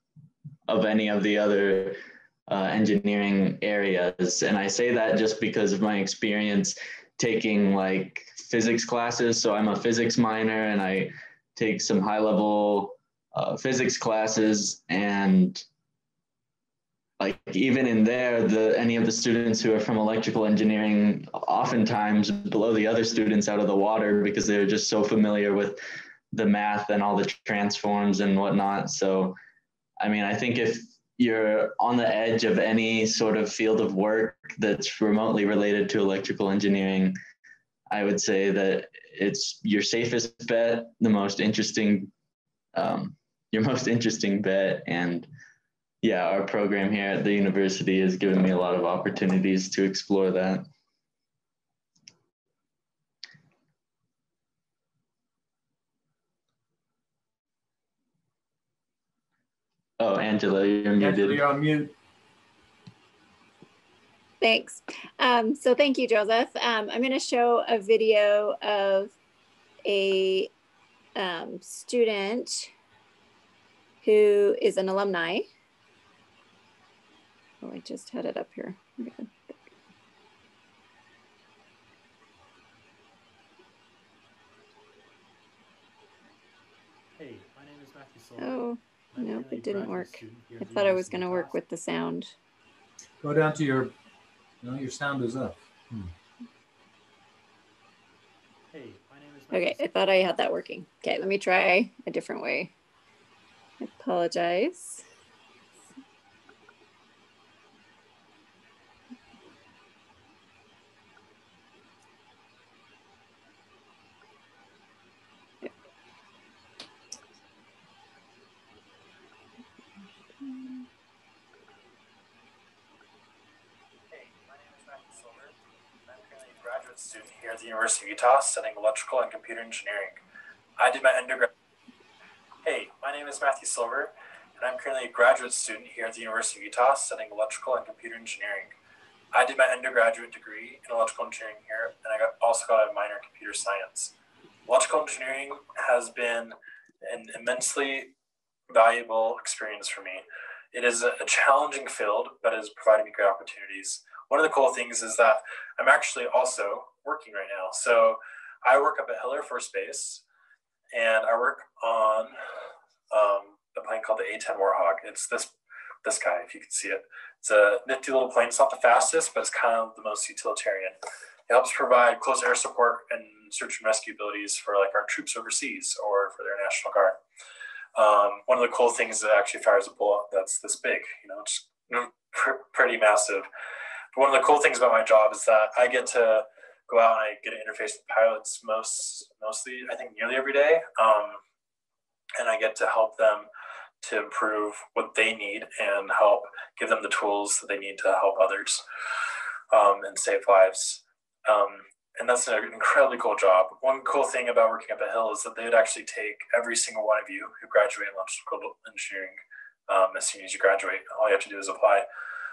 of any of the other uh, engineering areas. And I say that just because of my experience taking like physics classes. So I'm a physics minor and I take some high level uh, physics classes and like even in there the any of the students who are from electrical engineering oftentimes blow the other students out of the water because they're just so familiar with the math and all the transforms and whatnot so i mean i think if you're on the edge of any sort of field of work that's remotely related to electrical engineering, I would say that it's your safest bet, the most interesting, um, your most interesting bet. And yeah, our program here at the university has given me a lot of opportunities to explore that. Oh, Angela, you're muted. Angela, you're on mute. Thanks. Um, so thank you, Joseph. Um, I'm going to show a video of a um, student who is an alumni. Oh, I just had it up here. Hey, my name is Matthew Oh. Nope, it didn't work. I thought I was going to work with the sound. Go down to your, no, your sound is up. Hmm. Okay, I thought I had that working. Okay, let me try a different way. I apologize. Student here at the University of Utah studying electrical and computer engineering. I did my undergrad. Hey, my name is Matthew Silver, and I'm currently a graduate student here at the University of Utah studying electrical and computer engineering. I did my undergraduate degree in electrical engineering here, and I got, also got a minor in computer science. Electrical engineering has been an immensely valuable experience for me. It is a, challenging field, but it has provided me great opportunities. One of the cool things is that I'm actually also working right now. So I work up at Hill Air Force Base, and I work on um, a plane called the A-10 Warthog. It's this this guy, if you can see it. It's a nifty little plane. It's not the fastest, but it's kind of the most utilitarian. It helps provide close air support and search and rescue abilities for like our troops overseas or for their National Guard. Um, one of the cool things is it actually fires a bullet that's this big. You know, it's pr- pretty massive. But one of the cool things about my job is that I get to go out and I get to interface with pilots most mostly I think nearly every day, um, and I get to help them to improve what they need and help give them the tools that they need to help others um, and save lives. Um, and that's an incredibly cool job. One cool thing about working up at Hill is that they would actually take every single one of you who graduate in electrical engineering um, as soon as you graduate. All you have to do is apply.